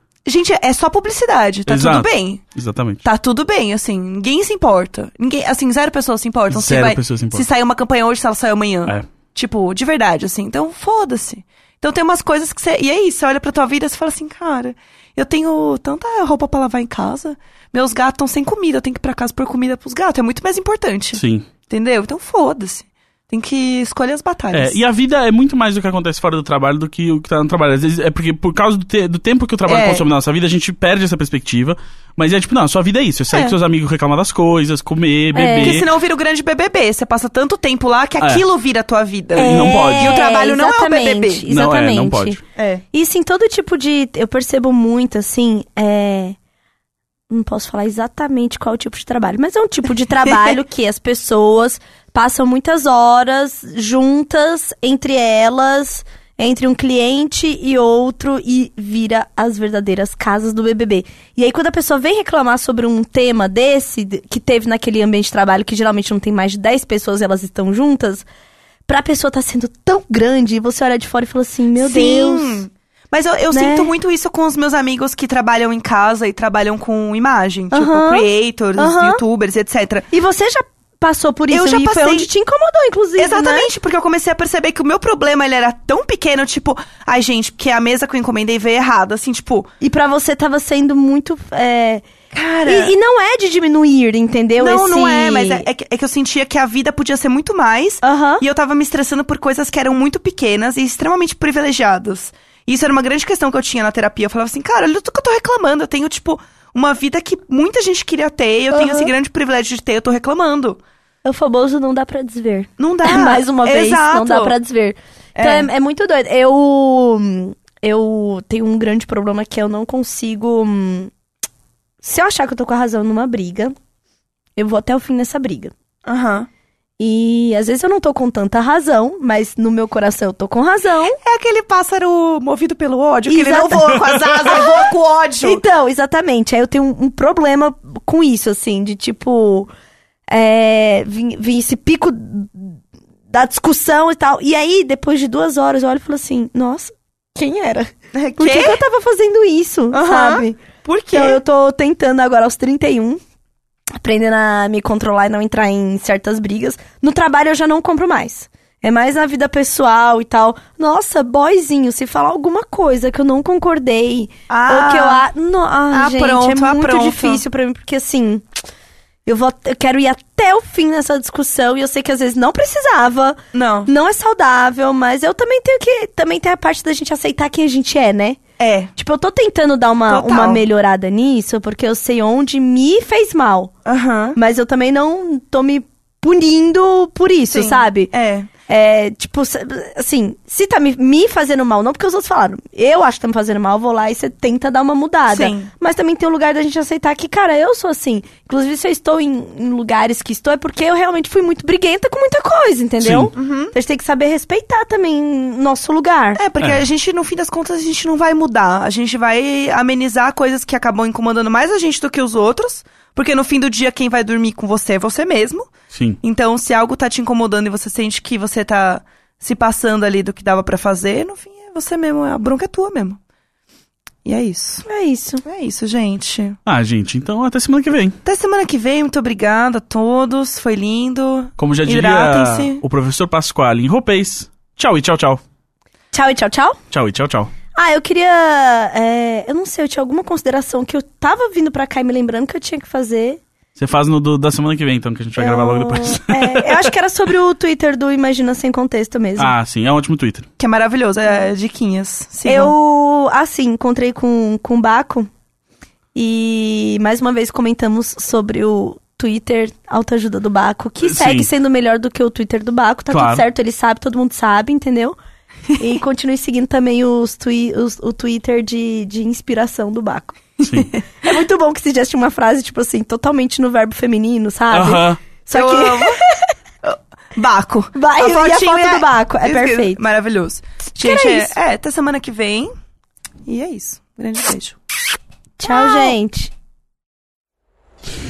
Gente, é só publicidade, tá Exato. tudo bem. exatamente. Tá tudo bem, assim, ninguém se importa. Ninguém, assim, zero pessoas se importam. se, Zero vai, pessoas se importam. sair uma campanha hoje, se ela sai amanhã. É. Tipo, de verdade, assim. Então, foda-se. Então tem umas coisas que você. E é isso, você olha pra tua vida e você fala assim, cara, eu tenho tanta roupa pra lavar em casa, meus gatos estão sem comida, eu tenho que ir pra casa por comida pros gatos. É muito mais importante. Sim. Entendeu? Então foda-se. Tem que escolher as batalhas. É, e a vida é muito mais do que acontece fora do trabalho do que o que tá no trabalho. Às vezes é porque, por causa do, te- do tempo que o trabalho É. consome na nossa vida, a gente perde essa perspectiva. Mas é tipo, não, a sua vida é isso. Você sai É. com seus amigos reclamar das coisas, comer, É. Porque beber. senão vira o grande BBB. Você passa tanto tempo lá que aquilo vira a tua vida. É. Não pode. E o trabalho não é o BBB. exatamente, Não é, não Exatamente. pode. É. Isso em todo tipo de. Eu percebo muito, assim, é. Não posso falar exatamente qual é o tipo de trabalho, mas é um tipo de trabalho que as pessoas passam muitas horas juntas entre elas, entre um cliente e outro, e vira as verdadeiras casas do BBB. E aí, quando a pessoa vem reclamar sobre um tema desse, de- que teve naquele ambiente de trabalho, que geralmente não tem mais de 10 pessoas e elas estão juntas, pra pessoa tá sendo tão grande, e você olha de fora e fala assim: Meu Deus. Mas eu, eu Né? sinto muito isso com os meus amigos que trabalham em casa e trabalham com imagem. Tipo, Aham. creators, Aham. youtubers, etc. E você já passou por isso? Eu já e passei. Foi onde te incomodou, inclusive. Né? Exatamente, porque eu comecei a perceber que o meu problema ele era tão pequeno, tipo, ai gente, porque a mesa que eu encomendei veio errada. Assim, tipo, E pra você tava sendo muito. é, cara. E, e não é de diminuir, entendeu? não, Esse- não é, mas é, é que, é que eu sentia que a vida podia ser muito mais. Aham. E eu tava me estressando por coisas que eram muito pequenas e extremamente privilegiadas. E isso era uma grande questão que eu tinha na terapia. Eu falava assim, cara, olha tudo que eu tô reclamando. Eu tenho, tipo, uma vida que muita gente queria ter. e Eu tenho Aham. esse grande privilégio de ter, eu tô reclamando. O famoso não dá pra desver. Não dá. É, Mais uma vez, Exato. não dá pra desver. Então Tá. é, é muito doido. Eu. Eu tenho um grande problema que eu não consigo. hum, Se eu achar que eu tô com a razão numa briga, eu vou até o fim nessa briga. Aham. E às vezes eu não tô com tanta razão, mas no meu coração eu tô com razão. É aquele pássaro movido pelo ódio, que ele Exato. não voa com as asas, ele voa com ódio. Então, exatamente. Aí eu tenho um, um problema com isso, assim, de tipo. É, vim, vim esse pico da discussão e tal. E aí, depois de duas horas, eu olho e falo assim: nossa, quem era? É, Por que, quê? que eu tava fazendo isso, Aham. sabe? Por quê? Então, eu tô tentando agora aos 31, aprendendo a me controlar e não entrar em certas brigas. No trabalho eu já não compro mais. É mais na vida pessoal e tal. Nossa, boyzinho, se falar alguma coisa que eu não concordei, Ah. ou que eu a... no, ah, Ah, gente, pronto, é ah, muito pronto. difícil pra mim, porque assim, eu vou eu quero ir até o fim nessa discussão e eu sei que às vezes não precisava. Não. Não é saudável, mas eu também tenho que também tem a parte da gente aceitar quem a gente é, né? É. Tipo, eu tô tentando dar uma, Total. uma melhorada nisso, porque eu sei onde me fez mal. Aham. Mas eu também não tô me punindo por isso, Sim. sabe? É. É, tipo, sa- assim, se tá me, me fazendo mal, não porque os outros falaram, eu acho que tá me fazendo mal, eu vou lá e você tenta dar uma mudada. Sim. Mas também tem o lugar da gente aceitar que, cara, eu sou assim. Inclusive, se eu estou em, em lugares que estou, é porque eu realmente fui muito briguenta com muita coisa, entendeu? Então a gente tem que saber respeitar também nosso lugar. É, porque É. a gente, no fim das contas, a gente não vai mudar. A gente vai amenizar coisas que acabam incomodando mais a gente do que os outros. Porque no fim do dia, quem vai dormir com você é você mesmo. Sim. Então, se algo tá te incomodando e você sente que você tá se passando ali do que dava pra fazer, no fim é você mesmo. A bronca é tua mesmo. E é isso. É isso. É isso, gente. Ah, gente, então até semana que vem. Até semana que vem, muito obrigada a todos. Foi lindo. Como já diria Hidratem-se. o professor Pasquale em roupês. Tchau e tchau, tchau. Tchau e tchau, tchau. Tchau e tchau, tchau. Ah, eu queria. é, eu não sei, eu tinha alguma consideração que eu tava vindo pra cá e me lembrando que eu tinha que fazer. Você faz no do- da semana que vem, então, que a gente vai gravar logo depois. É, eu acho que era sobre o Twitter do Imagina Sem Contexto mesmo. Ah, sim, é um ótimo Twitter. Que é maravilhoso. É, diquinhas. Sigam. Uhum. eu, assim, encontrei com, com o Baco e mais uma vez comentamos sobre o Twitter autoajuda do Baco, que Sim. segue sendo melhor do que o Twitter do Baco. Tá Claro. tudo certo, ele sabe, todo mundo sabe, entendeu? E continue seguindo também os twi- os- o Twitter de, de inspiração do Baco. Sim. É muito bom que sugeste uma frase, tipo assim, totalmente no verbo feminino, sabe? Aham. Só Eu que. amo. Baco. Vai, e a fotinho foto do Baco, é perfeito. Maravilhoso. Gente, é, é, até semana que vem. E é isso. Grande beijo. Tchau, gente.